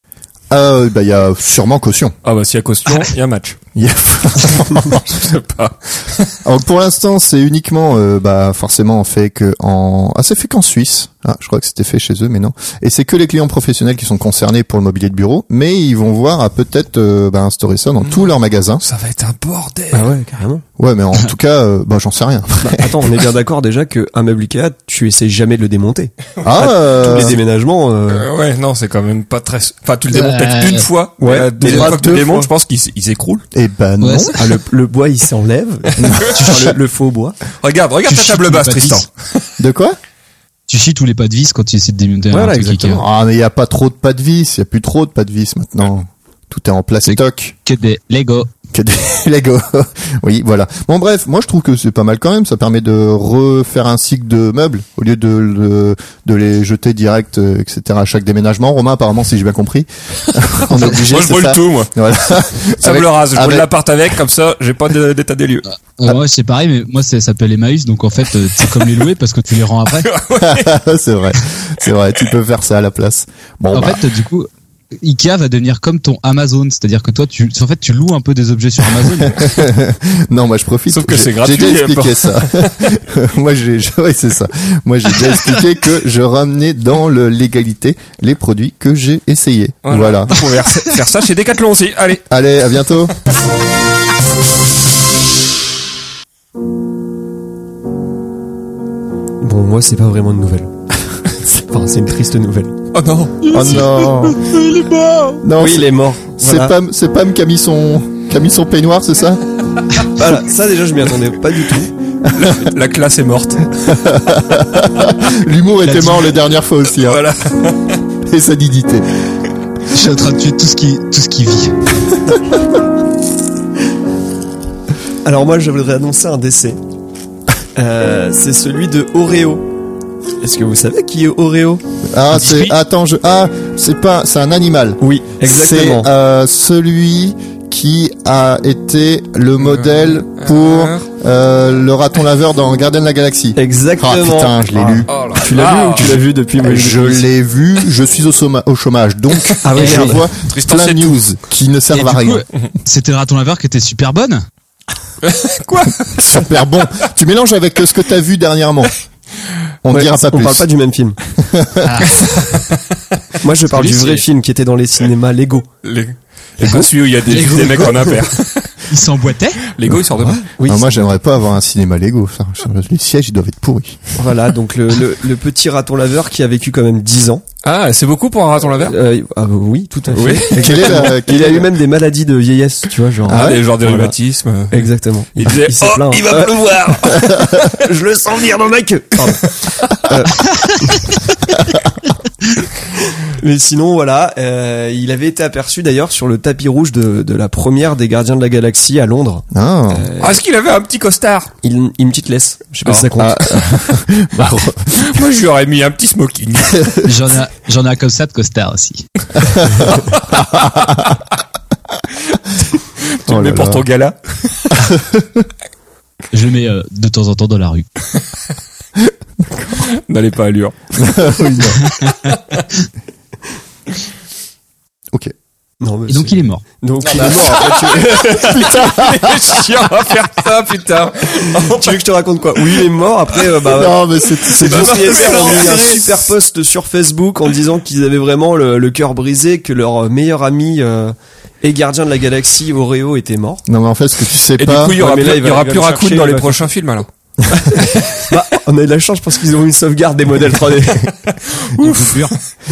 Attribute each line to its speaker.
Speaker 1: Euh, bah il y a sûrement caution.
Speaker 2: Ah bah s'il y a caution, il y a match.
Speaker 1: Il y a-
Speaker 2: Je sais pas.
Speaker 1: Alors pour l'instant, c'est uniquement euh, bah forcément fait que en ah c'est fait qu'en Suisse. Ah, je crois que c'était fait chez eux mais non. Et c'est que les clients professionnels qui sont concernés pour le mobilier de bureau, mais ils vont voir à peut-être euh, bah, instaurer ça dans tous leurs magasins.
Speaker 2: Ça va être un bordel.
Speaker 3: Ah ouais, carrément.
Speaker 1: Ouais, mais en tout cas, euh, bah j'en sais rien.
Speaker 3: Bah, attends, on est bien d'accord déjà que un meuble Ikea, tu essaies jamais de le démonter.
Speaker 1: Ah, euh,
Speaker 3: Tous les déménagements, euh,
Speaker 2: Euh, ouais, non, c'est quand même pas très. Enfin, tu le démontes
Speaker 4: Euh,
Speaker 2: peut-être une fois.
Speaker 3: ouais.
Speaker 2: mais la deuxième
Speaker 3: Mais
Speaker 2: fois que tu
Speaker 3: deux
Speaker 2: le démontes,
Speaker 3: fois.
Speaker 2: je pense qu'ils s- ils s'écroulent.
Speaker 1: eh ben non.
Speaker 4: Ouais, c'est-
Speaker 3: ah, le, le bois il s'enlève. Enfin, le, le faux bois.
Speaker 2: Regarde, regarde
Speaker 4: Tu
Speaker 2: ta
Speaker 4: chies
Speaker 2: table
Speaker 4: tous les
Speaker 2: basse,
Speaker 4: pas de
Speaker 2: Tristan.
Speaker 4: vis.
Speaker 1: De quoi
Speaker 4: Tu chies tous les pas de vis quand tu essaies de démonter un
Speaker 3: Voilà,
Speaker 4: truc Ikea.
Speaker 3: exactement.
Speaker 1: Ah, mais il y a pas trop de pas de vis. Il y a plus trop de pas de vis maintenant. Tout est en plastoc.
Speaker 4: Que des Lego.
Speaker 1: Que des Lego. oui, voilà. Bon, bref, moi je trouve que c'est pas mal quand même. Ça permet de refaire un cycle de meubles au lieu de le- de les jeter direct, euh, etc. À chaque déménagement. Romain, apparemment, si j'ai bien compris, on est obligé.
Speaker 2: moi, je
Speaker 1: c'est
Speaker 2: brûle
Speaker 1: ça.
Speaker 2: tout, moi.
Speaker 1: Voilà.
Speaker 2: Ça me
Speaker 1: Avec-
Speaker 2: le rase. Je brûle
Speaker 1: avec-
Speaker 2: l'appart avec, comme ça, j'ai pas de- d'état des lieux.
Speaker 4: Euh, ouais, c'est pareil, mais moi, ça s'appelle Emmaüs, donc en fait, euh, c'est comme les louer parce que tu les rends après.
Speaker 1: c'est vrai. C'est vrai. Tu peux faire ça à la place. Bon,
Speaker 4: en
Speaker 1: bah,
Speaker 4: fait, du coup, Ikea va devenir comme ton Amazon, c'est-à-dire que toi, tu, en fait, tu loues un peu des objets sur Amazon.
Speaker 1: Non, moi je profite.
Speaker 2: Sauf que
Speaker 1: J'ai-
Speaker 2: c'est gratuit,
Speaker 1: J'ai déjà
Speaker 2: euh,
Speaker 1: expliqué ça. moi j'ai, je- ouais, c'est ça. Moi j'ai déjà expliqué que je ramenais dans le légalité les produits que j'ai essayés. Voilà.
Speaker 2: Vous pouvez faire ça chez Decathlon aussi. Allez.
Speaker 1: Allez, à bientôt.
Speaker 3: Bon, moi c'est pas vraiment une nouvelle. C'est pas- c'est une triste nouvelle.
Speaker 2: Oh non.
Speaker 1: Oh non. Non,
Speaker 3: oui,
Speaker 1: c'est-
Speaker 3: il est mort.
Speaker 1: c'est
Speaker 3: Voilà.
Speaker 1: Pam, c'est Pam qui a mis son, qui a mis son peignoir, c'est ça
Speaker 3: Voilà, ça déjà je m'y attendais pas du tout.
Speaker 2: La classe est morte.
Speaker 1: L'humour était
Speaker 4: dit-
Speaker 1: mort la dernière fois aussi. hein.
Speaker 2: Voilà.
Speaker 1: Et sa dignité.
Speaker 4: Je suis en train de tuer tout ce qui, tout ce qui vit.
Speaker 3: Alors moi je voudrais annoncer un décès. Euh, c'est celui de Oreo. Est-ce que vous savez qui est Oreo
Speaker 1: Ah, c'est,
Speaker 4: Biscuit
Speaker 1: attends, je, ah, c'est pas, c'est un animal.
Speaker 3: Oui,
Speaker 1: C'est euh, celui qui a été le modèle pour euh, le raton laveur dans Garden de la Galaxie. Ah
Speaker 3: Exactement. Ah,
Speaker 1: putain, je l'ai lu.
Speaker 2: Oh là
Speaker 3: Tu l'as
Speaker 2: là.
Speaker 3: lu ou tu l'as vu depuis
Speaker 1: Euh, Je l'ai vu, je suis au, soma- au chômage, donc
Speaker 3: Ah ouais,
Speaker 1: je
Speaker 3: merde.
Speaker 1: vois
Speaker 2: Tristan,
Speaker 1: plein
Speaker 2: c'est
Speaker 1: de news qui ne
Speaker 4: Et
Speaker 1: servent à
Speaker 4: du
Speaker 1: rien.
Speaker 4: coup, c'était le raton laveur qui était super bonne.
Speaker 1: Ça perd bon. Tu mélanges avec euh, ce que t'as vu dernièrement. On ne
Speaker 3: Ouais,
Speaker 1: dira pas
Speaker 3: on
Speaker 1: plus.
Speaker 3: parle pas du même film. Ah. Moi, je parle
Speaker 4: lui,
Speaker 3: du vrai
Speaker 4: c'est-
Speaker 3: film qui était dans les cinémas Lego.
Speaker 2: Les... Et pas celui où il y a des,
Speaker 4: Lego.
Speaker 2: des mecs en impair.
Speaker 4: Il s'emboîtait.
Speaker 2: Lego, il sort de
Speaker 3: Oui.
Speaker 1: Non, moi, j'aimerais pas avoir un cinéma Lego. ça. Les sièges, ils doivent être pourris.
Speaker 3: Voilà, donc le, le, le petit raton laveur qui a vécu quand même 10 ans.
Speaker 2: Ah, c'est beaucoup pour un raton laveur
Speaker 3: Euh, ah oui, tout à fait.
Speaker 2: Oui.
Speaker 1: Quelle est la- quelle
Speaker 3: Il a
Speaker 1: est
Speaker 3: eu
Speaker 1: la-
Speaker 3: même des maladies de vieillesse, tu vois, genre.
Speaker 1: Ah
Speaker 2: Ah,
Speaker 1: ouais
Speaker 2: des genres de
Speaker 3: Voilà.
Speaker 2: rhumatismes.
Speaker 3: Exactement.
Speaker 2: Il disait,
Speaker 3: s'est
Speaker 2: oh,
Speaker 3: plaint.
Speaker 2: il va pleuvoir.
Speaker 3: Je le sens venir dans ma queue. Pardon. Euh, Mais sinon, voilà, euh, il avait été aperçu d'ailleurs sur le tapis rouge de, de la première des Gardiens de la Galaxie à Londres.
Speaker 1: Ah.
Speaker 2: Ah, est-ce qu'il avait un petit costard
Speaker 3: Il, il me petite laisse. Je sais pas
Speaker 2: Ah.
Speaker 3: si ça compte.
Speaker 1: Bah, re-
Speaker 2: Moi, je lui aurais mis un petit smoking.
Speaker 4: J'en ai, un- j'en ai un comme ça de costard aussi.
Speaker 2: tu
Speaker 1: Oh
Speaker 2: le mets
Speaker 1: là
Speaker 2: pour
Speaker 1: là.
Speaker 2: ton gala.
Speaker 4: Je le mets euh, de temps en temps dans la rue.
Speaker 2: N'allez pas à Lure.
Speaker 1: ok.
Speaker 3: Non, mais
Speaker 4: Et donc
Speaker 3: c'est-
Speaker 4: il est mort.
Speaker 3: donc, il est mort. Après, tu...
Speaker 2: C'est chiant à faire ça, putain.
Speaker 3: tu veux que je te raconte quoi Oui, il est mort. Après, euh, bah,
Speaker 1: Non, mais c'est c'est
Speaker 3: Bah,
Speaker 1: juste.
Speaker 3: PS
Speaker 2: non,
Speaker 3: a mis un
Speaker 2: Andrés.
Speaker 3: super post sur Facebook en disant qu'ils avaient vraiment le, le cœur brisé, que leur meilleur ami euh, et gardien de la galaxie, Oreo, était mort.
Speaker 1: Non, mais en fait, ce que tu sais
Speaker 2: Et du
Speaker 1: pas.
Speaker 2: coup, il y aura,
Speaker 3: Ouais, mais là,
Speaker 2: plus-
Speaker 3: il
Speaker 2: il
Speaker 3: va-
Speaker 2: y aura
Speaker 3: il va
Speaker 2: plus
Speaker 3: le
Speaker 2: Raccoon
Speaker 3: chercher,
Speaker 2: dans
Speaker 3: il
Speaker 2: les
Speaker 3: va-
Speaker 2: prochains films, alors.
Speaker 3: Bah, on a eu de la chance parce qu'ils ont une sauvegarde des modèles 3D.
Speaker 4: Ouf.